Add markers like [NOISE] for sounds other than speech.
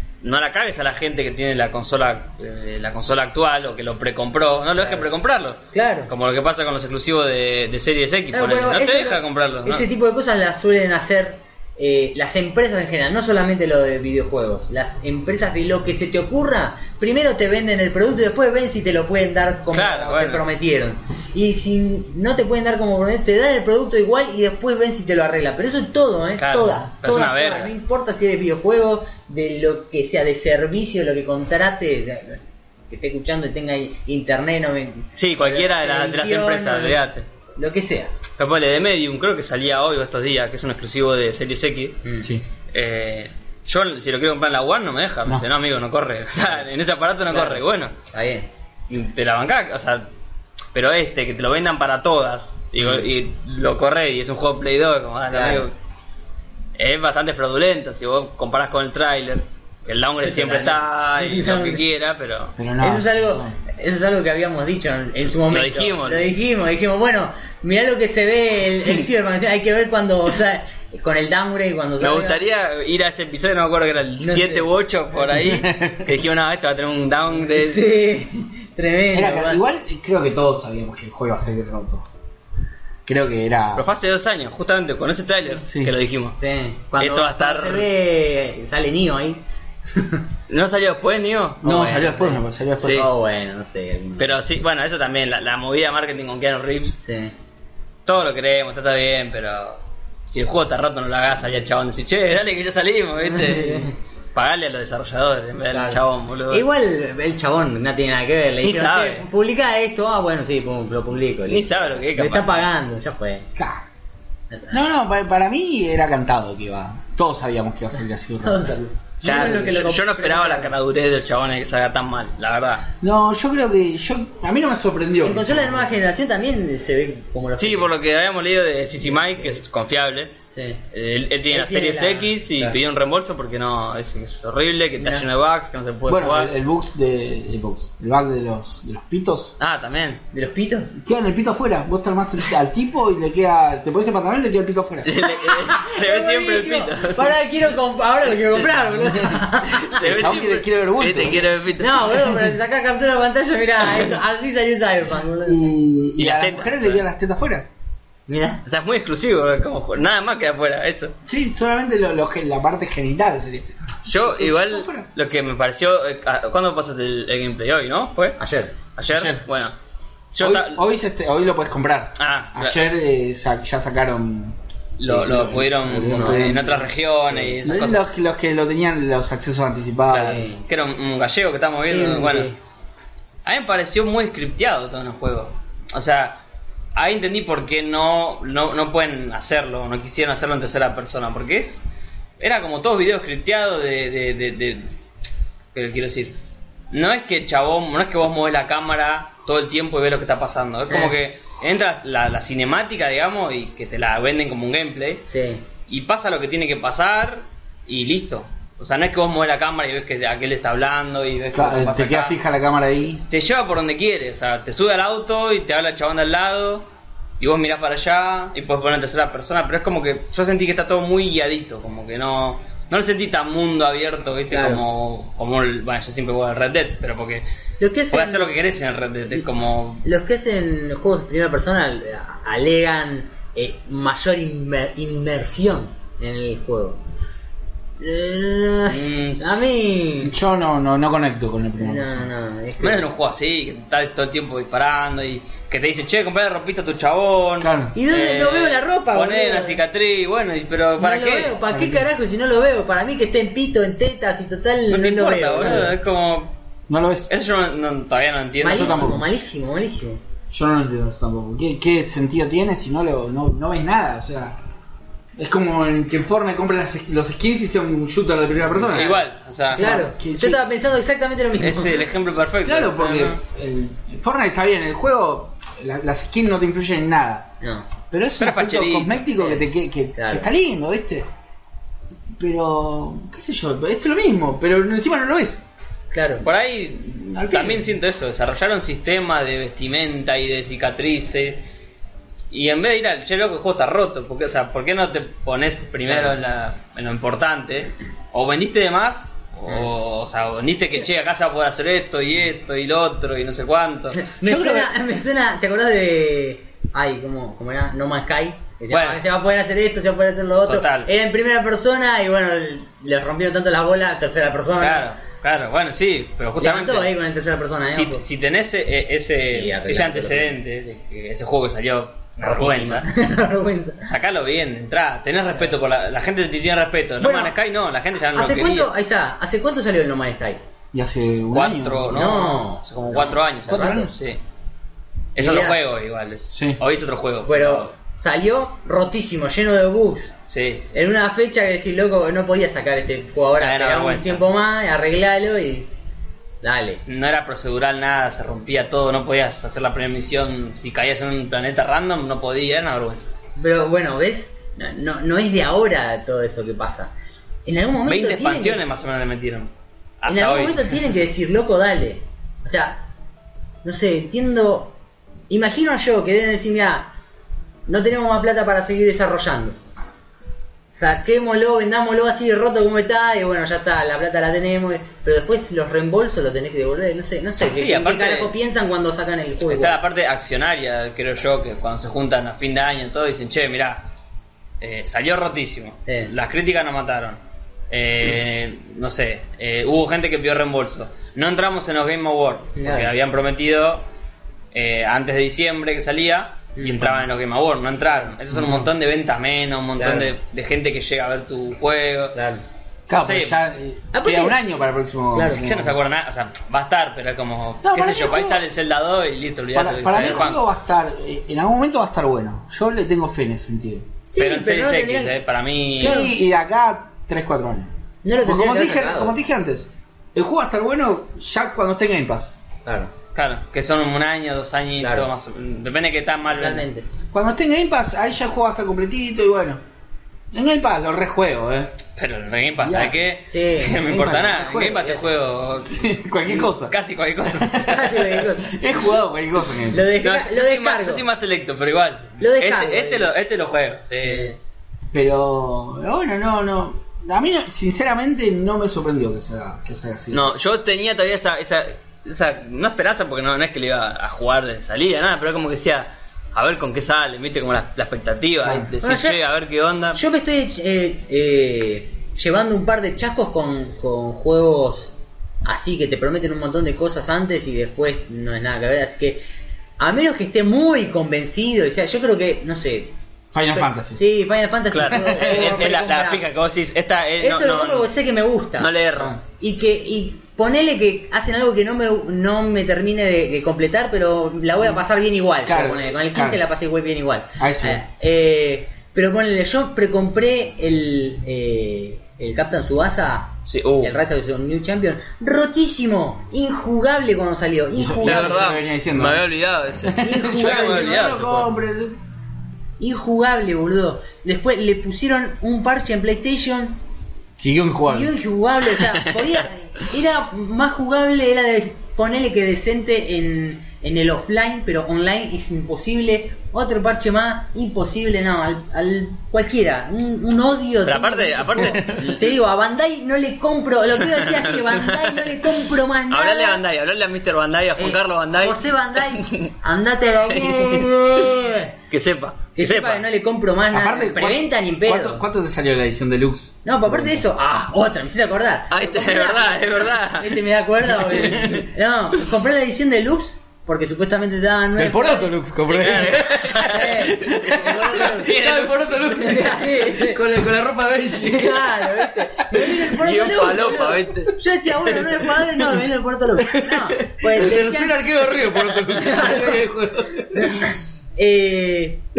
no la cagues a la gente que tiene la consola eh, la consola actual o que lo precompró. No lo dejes precomprarlo. Claro. Como lo que pasa con los exclusivos de, de Series X. Ah, ponele. bueno, no te eso- deja comprarlos. ¿no? Ese tipo de cosas las suelen hacer eh, las empresas en general, no solamente lo de videojuegos. Las empresas de lo que se te ocurra, primero te venden el producto y después ven si te lo pueden dar como Claro, te bueno. prometieron. Y si no te pueden dar como prometieron, te dan el producto igual y después ven si te lo arreglan. Pero eso es todo, ¿eh? Claro, todas, pero es todas, una verga. todas. No importa si es de videojuego, de lo que sea, de servicio, lo que contrate. de- Que esté escuchando y tenga internet, no me- Sí, cualquiera de, la- de las televisión, empresas, no- olvídate. lo que sea. Pero ponele, de Medium, creo que salía hoy o estos días, que es un exclusivo de Series X. Sí. Eh, yo, si lo quiero comprar en la One, no me deja. Me No. dice, no, amigo, no corre. [LAUGHS] O sea, en ese aparato no Claro. corre. Bueno, Está bien. y te la bancás, o sea. Pero este, que te lo vendan para todas, digo, y lo corre y es un juego Play 2, como, ah, no, Claro. amigo. Es bastante fraudulento si vos comparás con el tráiler. que El downgrade Sí, siempre está totalmente. y [LAUGHS] lo que quiera, pero. Pero no. eso es algo, no. eso es algo que habíamos dicho en, en su momento. dijimos. Lo dijimos, dijimos, bueno, mirá lo que se ve el, el Cyberpunk, o sea, hay que ver [LAUGHS] cuando, o sea, con el downgrade cuando Me salga. gustaría ir a ese episodio, no me acuerdo que era el No sé. 7 u 8 por ahí, [LAUGHS] que dijimos, no, esto va a tener un [LAUGHS] downgrade. Sí, tremendo. Era que- bueno. igual eh, creo que todos sabíamos que el juego iba a ser roto. Creo que era. Pero fue hace dos años, justamente con ese tráiler Sí. que lo dijimos. Sí, cuando, Esto va a estar- cuando se ve, sale Nio ahí. ¿No salió después, Nio? No, Bueno, salió después, sí. no, salió después. Sí. [LAUGHS] Oh, bueno, no sé. alguna- Pero sí, bueno, eso también, la, la movida de marketing con Keanu Reeves, Sí. todo lo creemos, está, está bien, pero si el juego está roto no lo hagas al chabón decir, che, dale que ya salimos, ¿viste? Pagarle a los desarrolladores en vez del Claro. chabón, boludo. Igual el chabón no tiene nada que ver, le Ni dijeron, sabe. "Che, publica esto, ah, bueno, sí, pum, lo publico. Ni listo. sabe lo que es Me capaz. está pagando, ya fue. [LAUGHS] Claro. No, no, pa- para mí era cantado que iba. Todos sabíamos que iba a salir así roto. Ya, Yo creo que lo yo, yo no compré- esperaba la caradurez del chabón que salga tan mal, la verdad. No, yo creo que. yo A mí no me sorprendió. En que consola de sea- nueva generación también se ve como los Sí, por lo que habíamos leído de CC Mike, que es confiable. Sí. Él, él tiene Él tiene la Series la- X y claro. pidió un reembolso porque no, es, es horrible, que está Mirá. lleno de bugs, que no se puede Bueno, eh, jugar. el, el bugs de. El bugs. El bug de los, de los pitos. Ah, también. [LAUGHS] ¿De los pitos? Quedan el pito afuera. Vos te armás el- al tipo y le queda. Te pones el pantalón y le queda el pito afuera. Le- le- se ve siempre el pito. Ahora quiero comp- ahora lo quiero comprar, [LAUGHS] boludo. Se El ve chabón siempre. quiere- quiere ver bulto. Este quiere ver pito. No, boludo, pero sacá captura de pantalla, mirá, esto- así salió Cyberpunk, boludo. Y, [LAUGHS] Y y, las a las tetas. mujeres le quedan las tetas afuera. Mirá. [LAUGHS] O sea, es muy exclusivo, como juego. nada más queda afuera, eso. Sí, solamente lo, lo gen- la parte genital sería. Yo igual afuera. lo que me pareció, eh, ah, ¿cuándo pasaste el, el gameplay hoy, no? ¿Fue? Ayer. Ayer, Ayer. bueno. Yo hoy, ta- hoy se este- hoy lo puedes comprar. Ah, Ayer eh, sa- ya sacaron. lo, lo eh, pudieron lo- en otras regiones y esas los, cosas. los que lo tenían los accesos anticipados. Claro, que era un, un gallego que estábamos viendo. Sí, bueno, sí. a mí me pareció muy scripteado todo en el juego. O sea, ahí entendí por qué no, no, no pueden hacerlo, no quisieron hacerlo en tercera persona. Porque es era como todos videos scripteados de. de, de, de- ¿qué quiero decir, no es que el chabón, no es que vos mueves la cámara todo el tiempo y ves lo que está pasando. Es como Eh. que entras la, la cinemática, digamos, y que te la venden como un gameplay Sí. y pasa lo que tiene que pasar y listo. O sea, no es que vos mueves la cámara y ves que aquel está hablando y ves que lo que Claro, pasa te queda acá. fija la cámara ahí. Te lleva por donde quieres, o sea, te sube al auto y te habla el chabón de al lado y vos mirás para allá y puedes poner en tercera persona, pero es como que yo sentí que está todo muy guiadito, como que no no lo sentí tan mundo abierto, ¿viste? Claro. Como como el, bueno, yo siempre juego al Red Dead, pero porque Los que hacen, puedes hacer lo que querés en el Red Dead, es como los que hacen juegos de primera persona eh, alegan eh, mayor inmer- inmersión en el juego. Eh, Mm. a mí... Yo no, no, no conecto con el primer No, no, es Este, que- menos en un juego así, que estás todo el tiempo disparando y que te dicen, "Che, compré ropita a tu chabón." Claro. ¿Y dónde no veo la ropa, Poner boludo? una cicatriz, bueno, y- pero ¿para No lo qué? veo, ¿Para ¿Para qué qué? carajo si no lo veo? Para mí que esté en pito, en tetas y total no no, te lo importa, veo. boludo. Es como. No lo ves. Eso yo no- no- todavía no entiendo. Malísimo. Malísimo, Yo tampoco. malísimo, malísimo. Yo no lo entiendo eso tampoco. ¿Qué, qué sentido tiene si no, lo, no, no ves nada? O sea, es como el que Fortnite compre las- los skins y sea un shooter de primera tampoco. persona. Igual, o sea, Claro, que- yo que- estaba pensando exactamente lo mismo. Ah, es el ejemplo perfecto. o Claro, sea, porque ¿no? el, Fortnite está bien, el juego, la- las skins no te influyen en nada. No, Pero es Pero un aspecto facherito. eh. cosmético que, te, que, que- Claro. que está lindo, ¿viste? Pero, qué sé yo, esto es lo mismo, pero encima no lo ves. [LAUGHS] claro. Por ahí Al también fin. siento eso. Desarrollaron sistemas de vestimenta y de cicatrices. Y en vez de ir al che, loco, el juego está roto. Porque, o sea, ¿por qué no te pones primero en, la- en lo importante? O vendiste de más O, o sea, vendiste que che, acá se va a poder hacer esto y esto y lo otro y no sé cuánto. [LAUGHS] [LAUGHS] Me Yo creo suena, me suena, ¿te acordás de. Ay, ¿cómo, cómo era? No Man's Sky. Que te- Bueno. Se va a poder hacer esto, se va a poder hacer lo otro. Total. Era en primera persona y bueno, les rompieron tanto las bolas a tercera persona. Claro, claro, bueno, sí, pero justamente. Levantó ahí con el tercera persona, ¿eh? si, Ojo. [LAUGHS] si tenés e- ese, Y arreglátelo. ese antecedente, de que ese juego que salió una vergüenza, Una vergüenza. sacalo bien, entrá, tenés respeto por la, la gente te tiene respeto. No Bueno, Man's Sky no, la gente ya no lo ¿Hace quería. cuánto? Ahí está. ¿Hace cuánto salió el No Man's Sky? Y hace un Cuatro, año. ¿no? No. Hace como No. cuatro años. ¿Cuatro ¿verdad? años? Sí. Es Mirá. otro juego igual. es- Sí. Hoy es otro juego. Pero salió rotísimo, lleno de bugs. Sí. En una fecha que decís, loco, no podía sacar este juego ahora. Ah, era esperá un vergüenza. tiempo más, arreglalo y. Dale. No era procedural nada, se rompía todo, no podías hacer la primera misión. Si caías en un planeta random, no podías, era una vergüenza. Pero bueno, ¿ves? No, no, no es de ahora todo esto que pasa. En algún momento. 20 tienen expansiones que- más o menos le metieron. en Hasta algún hoy. momento tienen que decir, loco, dale. O sea, no sé, entiendo. Imagino yo que deben decir, mira, no tenemos más plata para seguir desarrollando. Saquémoslo, vendámoslo así de roto como está, y bueno, ya está, la plata la tenemos. Pero después los reembolsos lo tenés que devolver. No sé, no sé, Sí, ¿qué, qué aparte- carajo piensan cuando sacan el juego? Está la parte accionaria, creo yo, que cuando se juntan a fin de año y todo, dicen, che, mirá, eh, salió rotísimo. Eh. Las críticas nos mataron. Eh, no sé, eh, hubo gente que pidió reembolso. No entramos en los Game Awards, porque Claro. habían prometido eh, antes de diciembre que salía y Mm. entraban en los Game Awards, no entraron. Eso son un montón de ventas menos, un montón Claro. de, de gente que llega a ver tu juego. Claro. Claro, Sí. pero ya eh, Aparte- queda un año para el próximo. Claro. Es que ya no se acuerda nada, o sea, va a estar, pero es como, No, qué sé para mí yo, el para ahí juego- sale el Zelda 2 y listo, olvidate. Para, que para sale mí el Juan. juego va a estar, eh, en algún momento va a estar bueno. Yo le tengo fe en ese sentido. Sí, pero en Series no lo X, tendrían- eh, para mí... Sí, y de acá 3-4 años. No lo Pues tendrían como, que te haber dije, sacado. como te dije antes, el juego va a estar bueno ya cuando esté en Game Pass. Claro, Claro, que son un año, dos años y Claro. todo más. o- Depende de qué tan mal venden. totalmente. Cuando esté en Game Pass, ahí ya el juego va a estar completito y bueno. En Game Pass lo rejuego, eh. Pero [LAUGHS] en Game Pass, Ya. ¿sabes qué? Sí, [LAUGHS] no Game me importa Pass, nada. En Game Pass te juego. cualquier cosa. Casi cualquier [LAUGHS] cosa. Casi cualquier cosa. He jugado cualquier cosa en Game Lo, Pass. desca- No, lo yo, yo soy más, descargo. yo soy más selecto, pero igual. Lo descargo, este, este, eh. lo, este lo juego. Sí. Pero bueno, no, no. A mí, no- sinceramente, no me sorprendió que sea, que sea así. No, yo tenía todavía esa, esa, esa- no esperanza porque no, no es que le iba a jugar de salida, nada, pero como que decía, a ver con qué sale, viste, como la, la expectativa, Bueno. decir, Bueno, yo- che, a ver qué onda. Yo me estoy eh, eh, llevando un par de chascos con, con juegos así que te prometen un montón de cosas antes y después no es nada que ver. Así que, a menos que esté muy convencido, o sea, yo creo que, no sé. Final Fantasy. Sí, Final Fantasy. [LAUGHS] claro, [LAUGHS] todo- todo es, es la, la recompra. fija que vos decís, esta es. Esto lo no, compro no, porque sé que me gusta. no le erro. Y que y ponele que hacen algo que no me, no me termine de, de completar, pero la voy a pasar bien igual. yo, Claro, ponele. con el 15 claro. la pasé igual bien igual. Ahí sí. Eh, eh, pero ponele, yo precompré el, eh, el Captain Subasa. Sí, uh. El Rise of the New Champion, rotísimo, injugable cuando salió, La injugable, Claro, yo verdad, lo venía diciendo. me ¿eh? había olvidado [LAUGHS] de ese. Yo ya me había Claro, olvidado de no ese lo juego. compres. injugable, boludo. Después le pusieron un parche en PlayStation Siguió injugable. Siguió injugable, o [LAUGHS] sea, podía, era más jugable, era de ponerle que decente en, en el offline, pero online es imposible. Otro parche más, imposible, no, al, al cualquiera, un, un odio. Pero tengo aparte, por ese aparte- juego. [LAUGHS] Te digo, a Bandai no le compro, lo que yo decía así, Bandai no le compro más nada. Hablale a Bandai, hablale a Mr. Bandai, a Juan Eh, Carlos Bandai. José [LAUGHS] Bandai, andate a la mierda. Que sepa, que, Que sepa que no le compro más nada. Aparte, Preventa ¿cuánto- ni en pedo. ¿cuánto, cuánto te salió la edición deluxe? No, pero aparte de eso, ah, otra, me hiciste acordar. Ah, este, es verdad, es verdad. [LAUGHS] Este me da [LAUGHS] cuerda, boludo. No, compré la edición deluxe porque supuestamente te daban nueve. Del poroto Lux, compré. [LAUGHS] Eh, el poroto deluxe. Tiene el poroto [LAUGHS] Sí. con, la, con la ropa beige. Claro, viste. Me viene el Guión deluxe, falopa, boludo. viste. Yo decía, bueno, no es cuadro, no, me viene el poroto deluxe. No, pues el decían- tercer arquero de [LAUGHS] Río, poroto Lux. [LAUGHS] Eh,